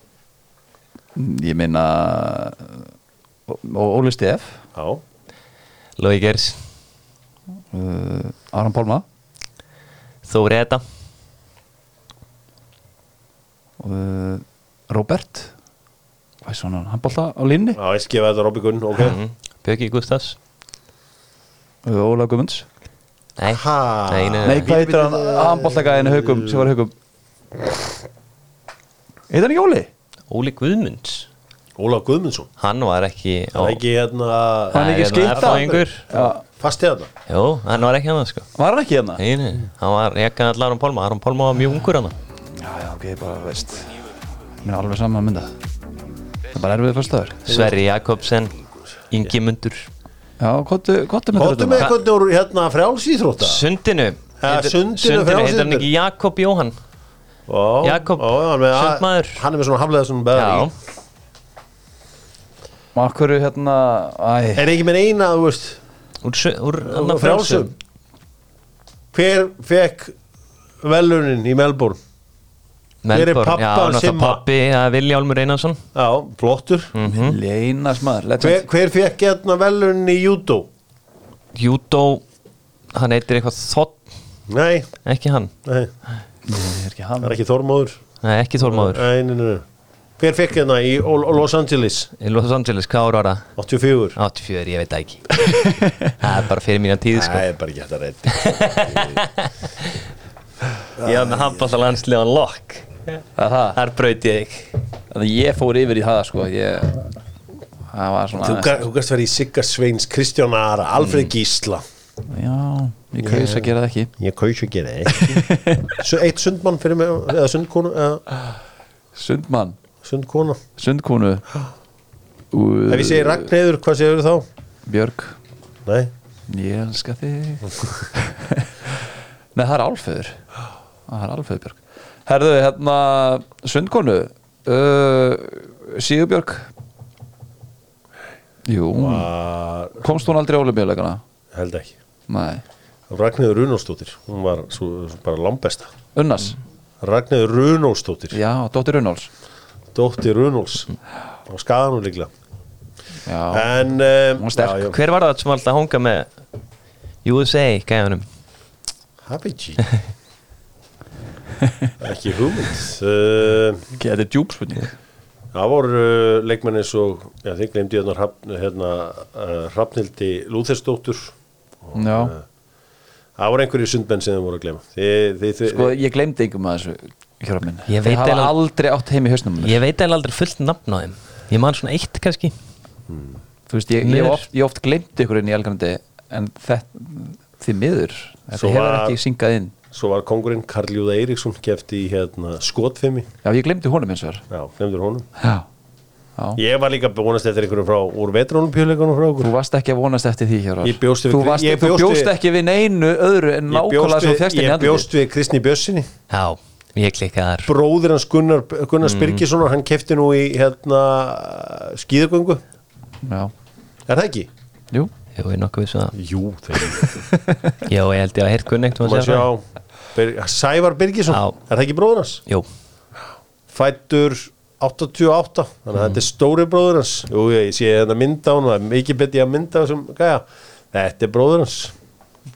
Ég meina Ó- Ó- Óli Stef Já, Lói Geirs, uh, Aron Pálma Þóri Edda uh, Robert hvað er svona, hann bólta á línni Já, ég skifa þetta Robby Gunn, ok mm. Bjöggi Gustafs uh, Óla Gumunds Nei, Ha. nei, nei, Nei, nei. hvað heitir hann, hann bólta gæðinu haugum sem var haugum heitir hann ekki Óli? Óli Guðmunds Ólaf Guðmundsson, Hann var ekki það er ekki hérna Hann er ekki skeyta. skýta Já, fastið hérna Jú, hann var ekki hann sko var hann ekki hérna? Nei, nei, hann var ekki hann Aron Pálma Aron Pálma var mjög ungur hann Já, já, ok, bara veist mér er alveg saman að mynda það er bara erfiðið fyrst aður Sverri Jakobsen Ingi Mundur já, kottu, kottu með Kóttu með hvernig voru hérna frjálsýþrótta Sundinu Ja, Heitir- Sundinu, heitir hann frjálslyndur. ekki Jakob Jóhann Ó, Jakob, ó, já, hann með- sundmaður. Hann er með svona haflega svona Já, beðar og af hverju hérna, æ Er ekki með eina, þú veist úr, su- úr hann frjálsum Hver fekk velunin í Melbourne? Hver er pabbi já, hans náttúrulega Simma? pappi að Viljálmur Einarsson Já, flottur Leinas Mhm. maður, Hver, legend hver fekk hérna velunin í júdó? Júdó, hann heitir eitthvað Þott, Nei, ekki hann nei, Ég er ekki hann sko, það er ekki Þormóður Nei, ekki Þormáður Nei, nei, nei, nei. Hver fekk hérna í Ol- Los Angeles Í Los Angeles, hvað ára var það? 84? 84, ég veit það ekki Það er bara fyrir mína tíð sko Nei, bara ekki hægt að reyndi Ég hafði með handballa landslegan lokk Það er það, Þar braut ég þig þannig að ég fór yfir í það sko ég, það var svona Þú aðeins- ga- þú gast verið í Sigga Sveins, Kristján Ara, Alfred Gísla já, ég kaus að gera það ekki Mm. Ég kaus ekki það Svo eitt sundmann fyrir mig eða sundkonu eða Sundmann, sundkona sundkúnu Ef ég Úr, segi Ragnheiður, hvað segir þá? Björg Nei, ég elska þig nei, það er Alföður það er Alföður Björg herðu, hérna, sundkonu uh, Sigurbjörg jú, að, komst hún aldrei á olumjöleikana? Ah, held ekki nei, Ragnheiður Runóstóttir, hún var svo, svo bara lambesta Unnas Ragnheiður Runóstóttir, Já, Dóttir Unnóls dóttir Runóls á skaðanum líklega Já, En um, Hún er sterk. já, já. Hver var það sem var alltaf að hanga með USA gæðunum? Habichi Ekki hugmynd uh, þetta er djúpspunning Það voru uh, leikmenn eins og já, þið glemdi hérna, Hrafn- hérna uh, Hrafnildi Lúþersdóttur Já, Það voru einhverju sundmenn sem þið voru að glema þið, þið, þið, sko ég glemdi einhverjum að þessu Hjóra minn Ég Ég veit veit hafa eiginlega- aldrei átt heim í hausnum Ég veit eða aldrei fullt nafn á þeim Ég man svona eitt kannski Þú veist, ég, ég, Miður. hef oft, ég hef oft glemdi ykkur inn í Elgrandi En þetta, því miður Þetta Svo hefur var- ekki syngað inn Svo var kongurinn Karl Júða Eiríksson kefti í hérna, skotfimi Já, ég glemdi honum eins og þar Já, glemdur honum Já, já. Ég var líka búinast eftir einhverju frá úr vetrolumpjuleikunum frá okkur Þú varst ekki að vonast eftir því Hjóra Ég bjóst við- Þú, varst, ég þú bjóst bjóst við- ekki við neinu öðru En Ég bjóst nákvæmlega svo við- fjast inn í Ég andlið bjóst við Kristni Bjössinni Já, ég klikkaði þar Bróðir hans Gunnar, Gunnar Mm. Spyrkissonar Hann kefti nú í hérna, skíðagöngu Já, Er það ekki? jú Jú, ég er nokkuð vissu það Jú, þegar Já, ég held ég að heyrt kunni Má eitthvað um að sjá segja Ber Sævar Birgisson, Já. er það ekki bróður hans? það Jú, Fættur 88 Þannig að þetta er stóri bróður hans Mhm. Jú, ég sé þetta mynda á hann Það er mikið betið að mynda sem gæja Þetta er bróður hans